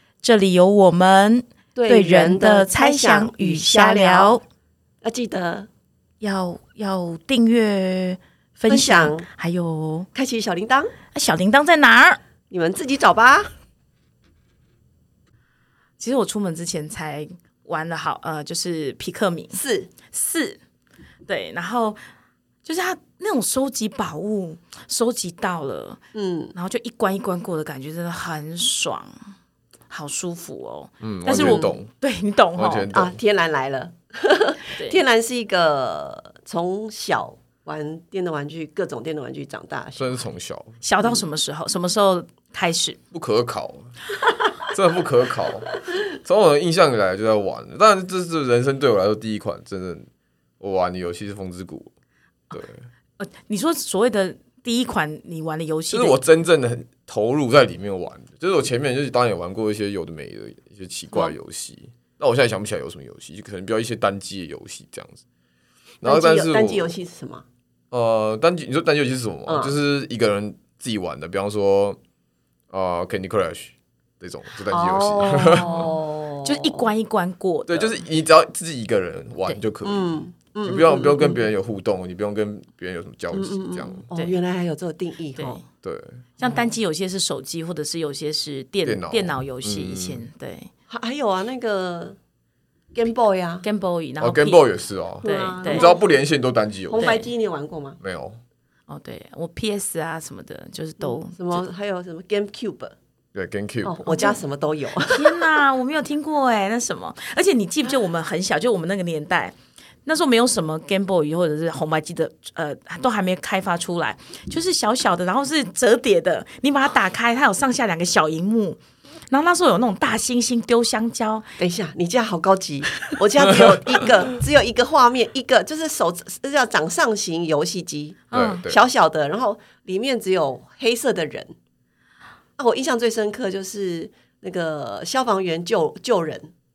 这里有我们对人的猜想与瞎聊。，要记得要要订阅、分分享，享，还有开启小铃铛，啊小铃铛在哪儿？你们自己找吧。其实我出门之前才玩了好，呃，就是皮克敏四四，对，然后就是他那种收集宝物，收集到了，嗯，然后就一关一关过的感觉，真的很爽，好舒服哦。嗯，但是完我全懂，对你懂完哦，全懂。啊，天然来了对。 天然是一个从小玩电动玩具、各种电动玩具长大的小，算是从小小到什么时候？什么时候开始？不可考， 真的不可考。从我的印象以来就在玩，但这是人生对我来说第一款真正我玩的游戏是《风之谷》，对，啊呃，你说所谓的第一款你玩的游戏就的，是我真正的很投入在里面玩。就是我前面就是当然也玩过一些有的没的一些奇怪的游戏，嗯那、我现在想不起来有什么游戏，就可能比较一些单机的游戏这样子。然后单但机是游我单机游戏是什么？呃，单机你说单机游戏是什么吗、嗯就是一个人自己玩的，比方说呃 Candy Crush 这种是单机游戏。 哦就是一关一关过的，对，就是你只要自己一个人玩就可以，嗯嗯，你不用嗯不用跟别人有互动，你不用跟别人有什么交嗯集，嗯这样嗯哦，对原来还有这个定义哦对。哈。对。像单机有些是手机，或者是有些是电电脑游戏，嗯以前对还还有啊，那个 Game Boy 啊， Game Boy，然后哦，Game P- Boy 也是哦，对啊对你只要不连线都单机游红戏，白机你有玩过吗？没有哦对，我 PS 啊什么的，就是都嗯什么还有什么 GameCube？对哦， GameCube，我家什么都有。 天哪，我没有听过哎，那什么？而且你记不记得我们很小，就我们那个年代，那时候没有什么 Game Boy 或者是红白机的，呃，都还没开发出来，就是小小的，然后是折叠的，你把它打开，它有上下两个小荧幕。然后那时候有那种大猩猩丢香蕉，等一下，你家好高级，我家只有一个，只有一个画面，一个就是手这叫掌上型游戏机，嗯对对，小小的，然后里面只有黑色的人。啊，我印象最深刻就是那个消防员救救人。